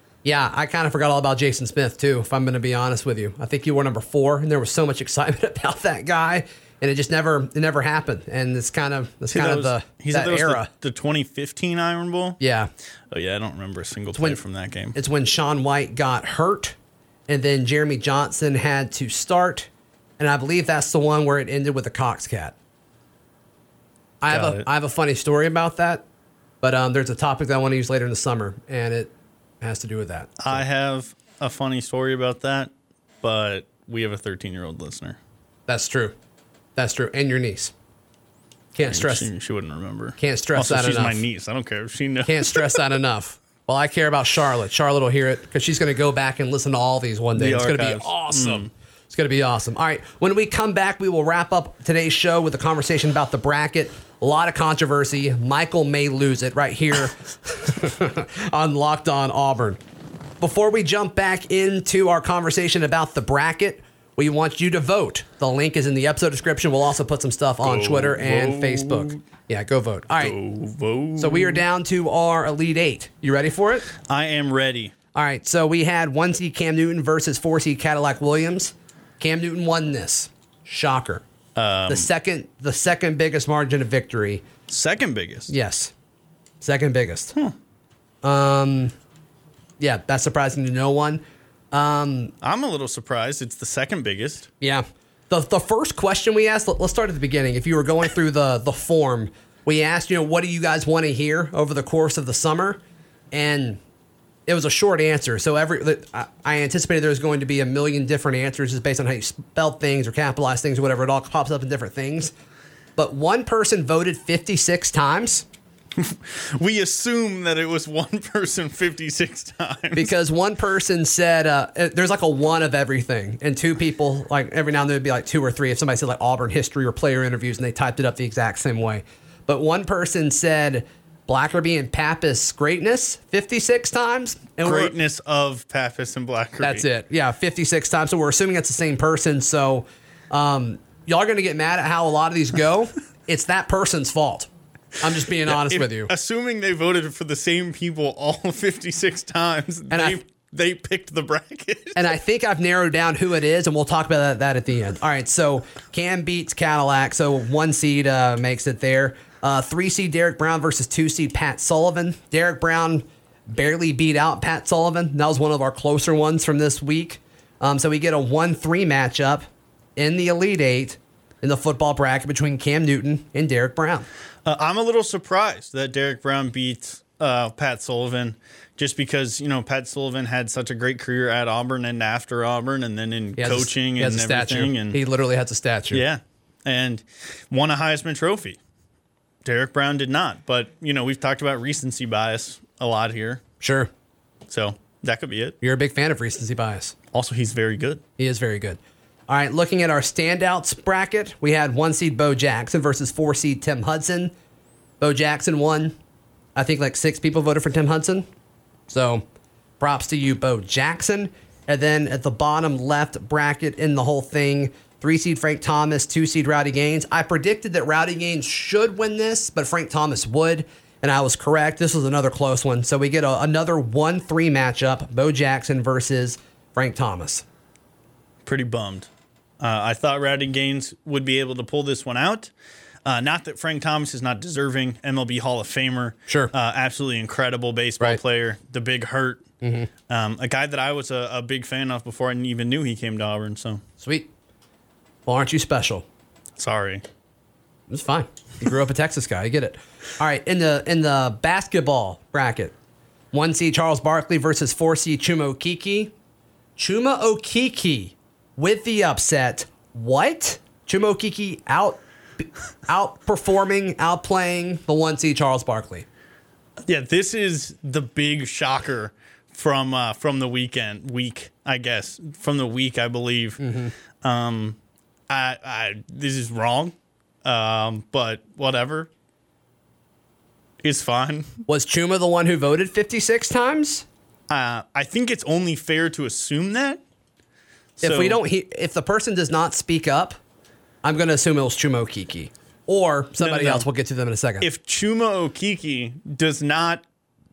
yeah, I kind of forgot all about Jason Smith too. If I'm going to be honest with you, I think you were number four, and there was so much excitement about that guy, and it just never, it never happened. And it's kind of, it's kind of the he that that was the- era. The, 2015 Iron Bowl. Yeah. Oh yeah, I don't remember a single play from that game. It's when Sean White got hurt, and then Jeremy Johnson had to start, and I believe that's the one where it ended with a Cox cat. I have Got a it. I have a funny story about that, but um, there's a topic that I want to use later in the summer, and it has to do with that. I have a funny story about that, but we have a 13 year old listener. That's true. That's true, and your niece. Can't stress. She, she wouldn't remember. Can't stress also, that she's my niece. I don't care if she knows. Can't stress that enough. Well, I care about Charlotte. Charlotte will hear it because she's going to go back and listen to all these one day. The it's going to be awesome. Mm. It's going to be awesome. All right. When we come back, we will wrap up today's show with a conversation about the bracket. A lot of controversy. Michael may lose it right here on Locked On Auburn. Before we jump back into our conversation about the bracket, we want you to vote. The link is in the episode description. We'll also put some stuff on Go Twitter and vote. Facebook. Yeah, go vote. All right. Go vote. So we are down to our Elite Eight. You ready for it? I am ready. All right. So we had one seed Cam Newton versus four seed Cadillac Williams. Cam Newton won this. Shocker. Um, the second, the second biggest margin of victory. Second biggest. Yes, second biggest. Um, yeah, that's surprising to no one. Um, I'm a little surprised. It's the second biggest. Yeah. The, the first question we asked, let, us start at the beginning. If you were going through the, the form, we asked, you know, what do you guys want to hear over the course of the summer? And it was a short answer. So every I, I anticipated there was going to be a million different answers just based on how you spell things or capitalize things or whatever. It all pops up in different things. But one person voted 56 times. We assume that it was one person 56 times. because one person said uh, there's like a one of everything, and two people like every now and then would be like two or three. If somebody said like Auburn history or player interviews, and they typed it up the exact same way, but one person said Blackerby and Pappas greatness 56 times, and Greatness of Pappas and Blackerby. that's it. Yeah, 56 times. So we're assuming it's the same person. So um, y'all are gonna get mad at how a lot of these go. it's that person's fault. I'm just being honest If- with you. Assuming they voted for the same people all 56 times, And they, I- they picked the bracket. and I think I've narrowed down who it is, and we'll talk about that, that at the end. All right, so Cam beats Cadillac, so one seed uh, makes it there. Uh, three seed Derrick Brown versus two seed Pat Sullivan. Derrick Brown barely beat out Pat Sullivan. That was one of our closer ones from this week. Um, so we get a one-three matchup in the Elite Eight in the football bracket between Cam Newton and Derrick Brown. Uh, I'm a little surprised that Derrick Brown beat uh, Pat Sullivan just because, you know, Pat Sullivan had such a great career at Auburn and after Auburn and then in a- coaching he has and a statue. And He literally has a statue. Yeah. And won a Heisman Trophy. Derrick Brown did not. But, you know, we've talked about recency bias a lot here. Sure. So that could be it. You're a big fan of recency bias. Also, he's very good. He is very good. All right, looking at our standouts bracket, we had one seed Bo Jackson versus four seed Tim Hudson. Bo Jackson won. I think like six people voted for Tim Hudson. So props to you, Bo Jackson. And then at the bottom left bracket in the whole thing, three seed Frank Thomas, two seed Rowdy Gaines. I predicted that Rowdy Gaines should win this, but Frank Thomas would. And I was correct. This was another close one. So we get a, another 1 3 matchup Bo Jackson versus Frank Thomas. Pretty bummed. Uh, I thought Rowdy Gaines would be able to pull this one out. Uh, not that Frank Thomas is not deserving MLB Hall of Famer. Sure. Uh, absolutely incredible baseball Right. player. The big hurt. Mhm. Um, a guy that I was a, a big fan of before I even knew he came to Auburn. So Sweet. Well, aren't you special? sorry. It's fine. You grew up a Texas guy. I get it. All right, in the in the basketball bracket, one C Charles Barkley versus four C Chuma Okeke. Chuma Okeke with the upset. What? Chuma Okeke out outperforming, outplaying the one seed Charles Barkley. Yeah, this is the big shocker from uh, from the weekend week, I guess from the week, I believe. Um, I, I this is wrong, um, but whatever. It's fine. Was Chuma the one who voted 56 times? Uh, I think it's only fair to assume that. If we don't, he, if the person does not speak up, I'm going to assume it was Chuma Okeke or somebody no. else. We'll get to them in a second. if Chuma Okeke does not